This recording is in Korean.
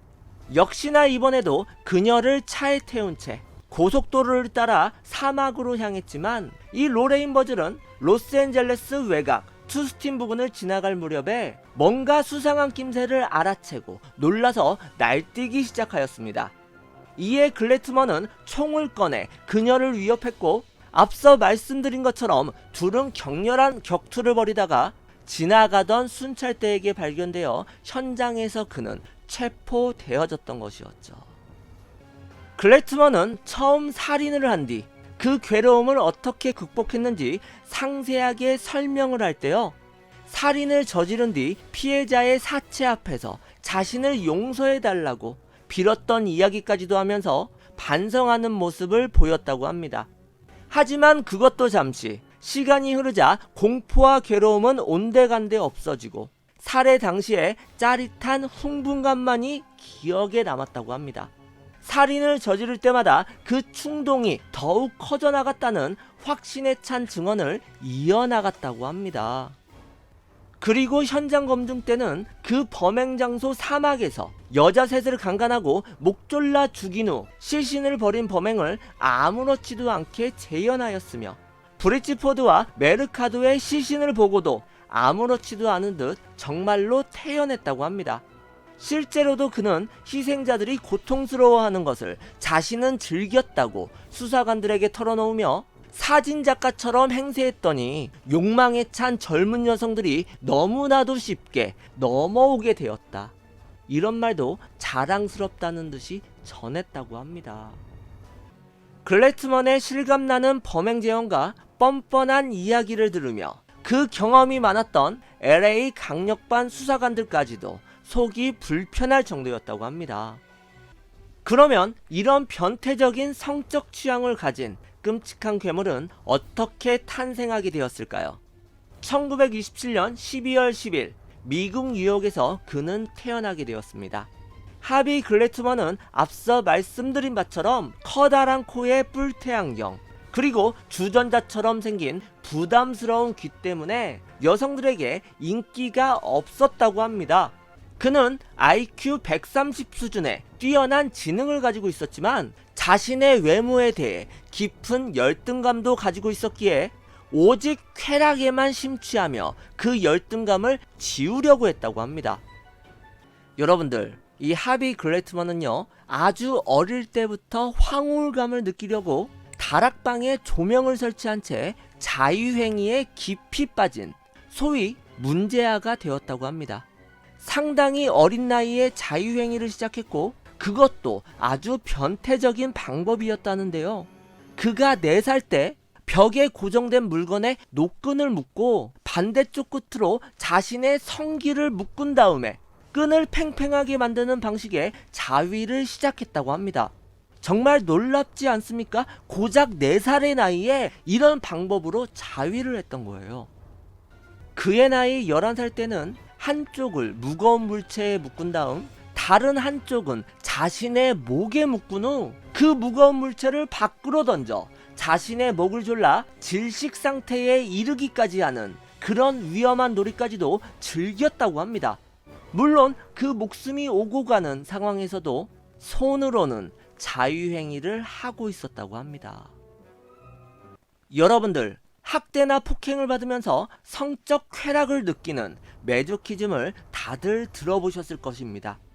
역시나 이번에도 그녀를 차에 태운 채 고속도로를 따라 사막으로 향했지만 이 로레인 버즐은 로스앤젤레스 외곽 투스틴 부근을 지나갈 무렵에 뭔가 수상한 낌새를 알아채고 놀라서 날뛰기 시작하였습니다. 이에 글래트먼은 총을 꺼내 그녀를 위협했고 앞서 말씀드린 것처럼 둘은 격렬한 격투를 벌이다가 지나가던 순찰대에게 발견되어 현장에서 그는 체포되어졌던 것이었죠. 글래트먼은 처음 살인을 한 뒤 그 괴로움을 어떻게 극복했는지 상세하게 설명을 할 때요. 살인을 저지른 뒤 피해자의 사체 앞에서 자신을 용서해 달라고 빌었던 이야기까지도 하면서 반성하는 모습을 보였다고 합니다. 하지만 그것도 잠시 시간이 흐르자 공포와 괴로움은 온데간데 없어지고 살해 당시에 짜릿한 흥분감만이 기억에 남았다고 합니다. 살인을 저지를 때마다 그 충동이 더욱 커져나갔다는 확신에 찬 증언을 이어나갔다고 합니다. 그리고 현장 검증 때는 그 범행 장소 사막에서 여자 셋을 강간하고 목 졸라 죽인 후 시신을 버린 범행을 아무렇지도 않게 재현하였으며 브리치포드와 메르카도의 시신을 보고도 아무렇지도 않은 듯 정말로 태연했다고 합니다. 실제로도 그는 희생자들이 고통스러워하는 것을 자신은 즐겼다고 수사관들에게 털어놓으며 사진작가처럼 행세했더니 욕망에 찬 젊은 여성들이 너무나도 쉽게 넘어오게 되었다. 이런 말도 자랑스럽다는 듯이 전했다고 합니다. 글래트먼의 실감나는 범행 재현과 뻔뻔한 이야기를 들으며 그 경험이 많았던 LA 강력반 수사관들까지도 속이 불편할 정도였다고 합니다. 그러면 이런 변태적인 성적 취향을 가진 끔찍한 괴물은 어떻게 탄생하게 되었을까요? 1927년 12월 10일 미국 뉴욕에서 그는 태어나게 되었습니다. 하비 글래트먼은 앞서 말씀드린 바처럼 커다란 코에 뿔테 안경 그리고 주전자처럼 생긴 부담스러운 귀 때문에 여성들에게 인기가 없었다고 합니다. 그는 IQ 130 수준의 뛰어난 지능을 가지고 있었지만 자신의 외모에 대해 깊은 열등감도 가지고 있었기에 오직 쾌락에만 심취하며 그 열등감을 지우려고 했다고 합니다. 여러분들, 이 하비 글래트먼은요, 아주 어릴 때부터 황홀감을 느끼려고 다락방에 조명을 설치한 채 자유행위에 깊이 빠진 소위 문제아가 되었다고 합니다. 상당히 어린 나이에 자유행위를 시작했고 그것도 아주 변태적인 방법이었다는데요. 그가 4살 때 벽에 고정된 물건에 노끈을 묶고 반대쪽 끝으로 자신의 성기를 묶은 다음에 끈을 팽팽하게 만드는 방식의 자위를 시작했다고 합니다. 정말 놀랍지 않습니까? 고작 4살의 나이에 이런 방법으로 자위를 했던 거예요. 그의 나이 11살 때는 한쪽을 무거운 물체에 묶은 다음 다른 한쪽은 자신의 목에 묶은 후 그 무거운 물체를 밖으로 던져 자신의 목을 졸라 질식 상태에 이르기까지 하는 그런 위험한 놀이까지도 즐겼다고 합니다. 물론 그 목숨이 오고 가는 상황에서도 손으로는 자유행위를 하고 있었다고 합니다. 여러분들, 학대나 폭행을 받으면서 성적 쾌락을 느끼는 메조키즘을 다들 들어보셨을 것입니다.